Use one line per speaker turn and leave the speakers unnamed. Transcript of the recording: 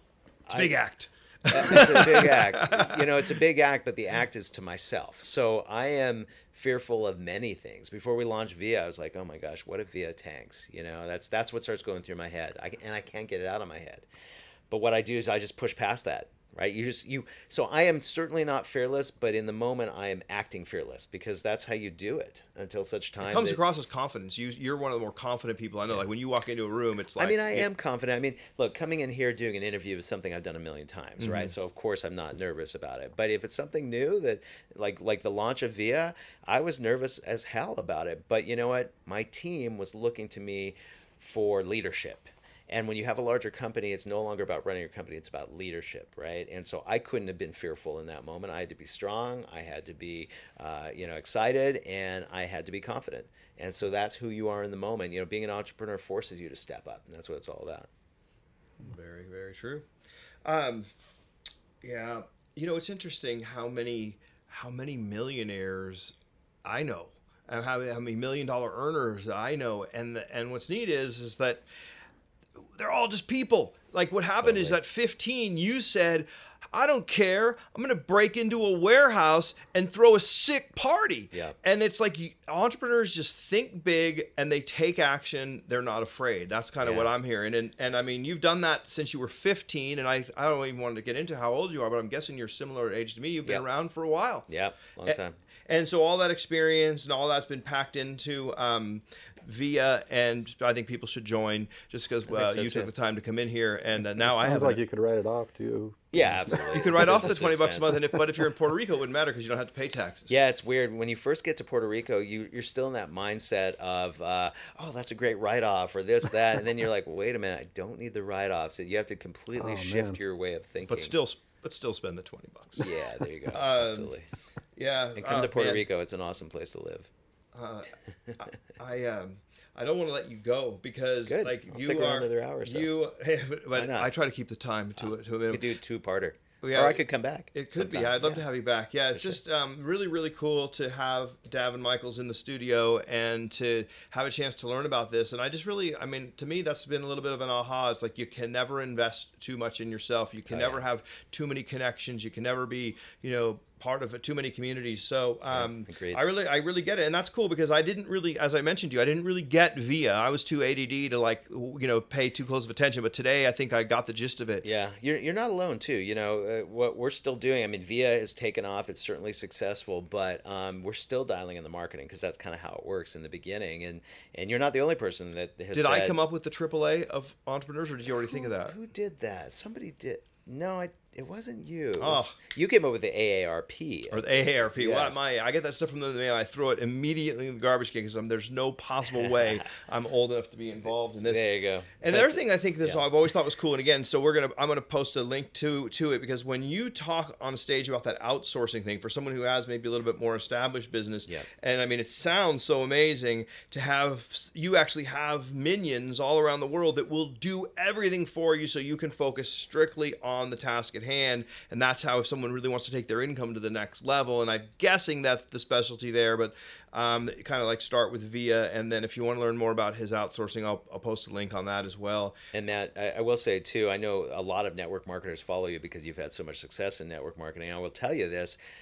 It's a big act.
It's a big act. You know, it's a big act, but the act is to myself. So I am fearful of many things. Before we launched Via, I was like, "Oh my gosh, what if Via tanks?" You know, that's that's what starts going through my head, I, and I can't get it out of my head. But what I do is I just push past that right you just you so i am certainly not fearless but in the moment i am acting fearless because that's how you do it until such time
It comes
that-
across as confidence. You, you're one of the more confident people I know. Like when you walk into a room, it's like
I mean, I
yeah,
am confident. I mean, look, coming in here doing an interview is something I've done a million times, right? Mm-hmm. So of course I'm not nervous about it. But if it's something new that, like, like the launch of Via, I was nervous as hell about it. But you know what? My team was looking to me for leadership. And when you have a larger company, it's no longer about running your company; it's about leadership, right? And so I couldn't have been fearful in that moment. I had to be strong. I had to be, uh, you know, excited, and I had to be confident. And so that's who you are in the moment. You know, being an entrepreneur forces you to step up, and that's what it's all about.
Very, very true. Um, yeah, you know, it's interesting how many how many millionaires I know, how, how many million dollar earners I know, and the, and what's neat is is that they're all just people. Like what happened is
Totally.
at 15, you said, I don't care. I'm going to break into a warehouse and throw a sick party.
Yeah.
And it's like you, entrepreneurs just think big and they take action. They're not afraid. That's kind of
Yeah.
what I'm hearing. And and I mean, you've done that since you were 15. And I, I don't even want to get into how old you are, but I'm guessing you're similar age to me. You've been
Yep.
around for a while.
Yeah, long time.
And so all that experience and all that's been packed into um, Via, and I think people should join just because uh,
so,
you
too.
took the time to come in here. And uh, now I have
like
an-
you could write it off too.
Yeah, absolutely.
you could write off the twenty bucks a month, and if, but if you're in Puerto Rico, it wouldn't matter because you don't have to pay taxes.
Yeah, it's weird when you first get to Puerto Rico. You you're still in that mindset of, uh, oh, that's a great write off or this that, and then you're like, wait a minute, I don't need the write off. So you have to completely
Oh,
shift
man.
your way of thinking.
but still, but still spend the twenty bucks.
yeah, there you go.
Um,
absolutely.
Yeah,
And come
uh,
to Puerto
man,
Rico. It's an awesome place to live.
Uh, I, I um. I don't want to let you go because
Good.
like
I'll
you are
another hour or so.
you but? I try to keep the time to to a
We
minimum.
do a two parter.
Yeah,
or I could come back.
It could be. I'd love
Yeah.
to have you back. Yeah, it's just um, really, really cool to have Davin Michaels in the studio and to have a chance to learn about this. And I just really, I mean, to me, that's been a little bit of an aha. It's like you can never invest too much in yourself. You can
Oh,
never
yeah.
have too many connections. You can never be, you know, part of too many communities. So um,
agreed.
I really, I really get it, and that's cool because I didn't really, as I mentioned to you, I didn't really get Via. I was too ADD to like, you know, pay too close of attention. But today, I think I got the gist of it.
Yeah, you're, you're not alone too. You know uh, what we're still doing. I mean, Via has taken off. It's certainly successful, but um, we're still dialing in the marketing because that's kind of how it works in the beginning. And and you're not the only person that has.
Did I come up with the AAA of entrepreneurs, or did you already think of that?
Who did that? Somebody did. No, I, it wasn't you.
Oh.
was- you came up with the AARP.
or the AARP. Well,
Yes.
my, I get that stuff from the mail. I throw it immediately in the garbage can because there's no possible way I'm old enough to be involved in this.
There you go.
And
But-
the other thing I think that
yeah.
I've always thought was cool, and again, so we're gonna I'm gonna post a link to to it because when you talk on stage about that outsourcing thing for someone who has maybe a little bit more established business,
Yeah.
and I mean it sounds so amazing to have you actually have minions all around the world that will do everything for you, so you can focus strictly on the task hand, and that's how if someone really wants to take their income to the next level, and I'm guessing that's the specialty there, but um, kind of like start with Via, and then if you want to learn more about his outsourcing, I'll, I'll post a link on that as well.
And Matt, I, I will say too, I know a lot of network marketers follow you because you've had so much success in network marketing. I will tell you this.